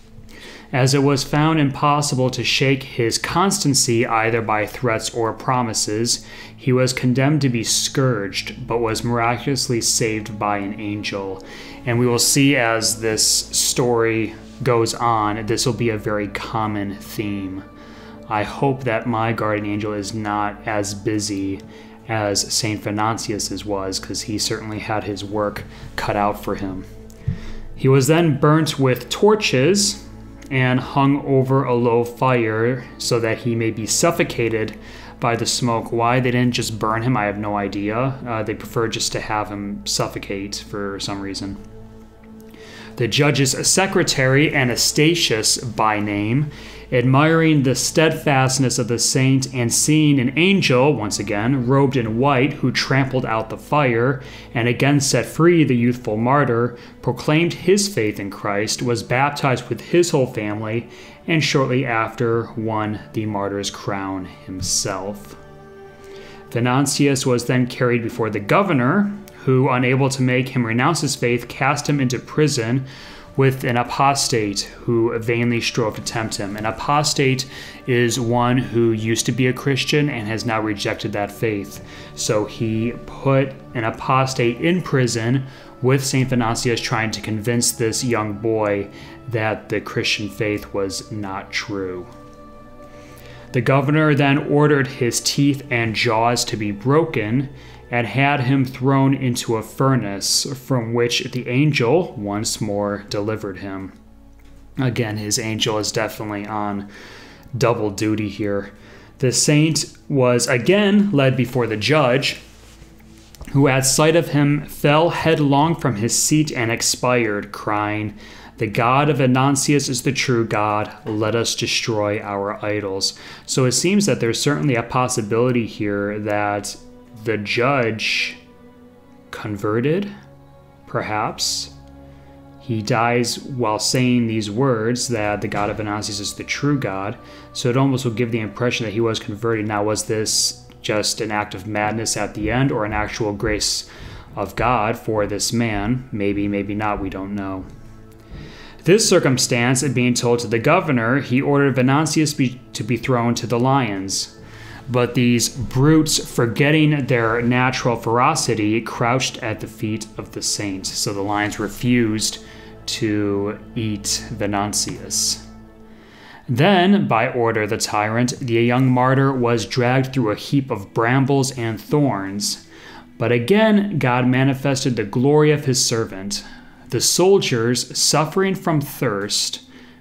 As it was found impossible to shake his constancy either by threats or promises, he was condemned to be scourged, but was miraculously saved by an angel. And we will see as this story goes on, this will be a very common theme. I hope that my guardian angel is not as busy as St. Venantius's was, because he certainly had his work cut out for him. He was then burnt with torches and hung over a low fire so that he may be suffocated by the smoke. Why they didn't just burn him, I have no idea. Uh, they preferred just to have him suffocate for some reason. The judge's secretary, Anastasius by name, admiring the steadfastness of the saint and seeing an angel, once again, robed in white, who trampled out the fire and again set free the youthful martyr, proclaimed his faith in Christ, was baptized with his whole family, and shortly after won the martyr's crown himself. Venantius was then carried before the governor, who, unable to make him renounce his faith, cast him into prison with an apostate who vainly strove to tempt him. An apostate is one who used to be a Christian and has now rejected that faith. So he put an apostate in prison with St. Venantius trying to convince this young boy that the Christian faith was not true. The governor then ordered his teeth and jaws to be broken and had him thrown into a furnace, from which the angel once more delivered him. Again, his angel is definitely on double duty here. The saint was again led before the judge, who at sight of him fell headlong from his seat and expired, crying, The God of Venantius is the true God. Let us destroy our idols. So it seems that there's certainly a possibility here that the judge converted, perhaps. He dies while saying these words that the God of Venantius is the true God. So it almost will give the impression that he was converted. Now, was this just an act of madness at the end or an actual grace of God for this man? Maybe, maybe not, we don't know. This circumstance being told to the governor, he ordered Venantius be, to be thrown to the lions. But these brutes, forgetting their natural ferocity, crouched at the feet of the saints. So the lions refused to eat Venantius. Then, by order of the tyrant, the young martyr was dragged through a heap of brambles and thorns. But again, God manifested the glory of his servant. The soldiers, suffering from thirst,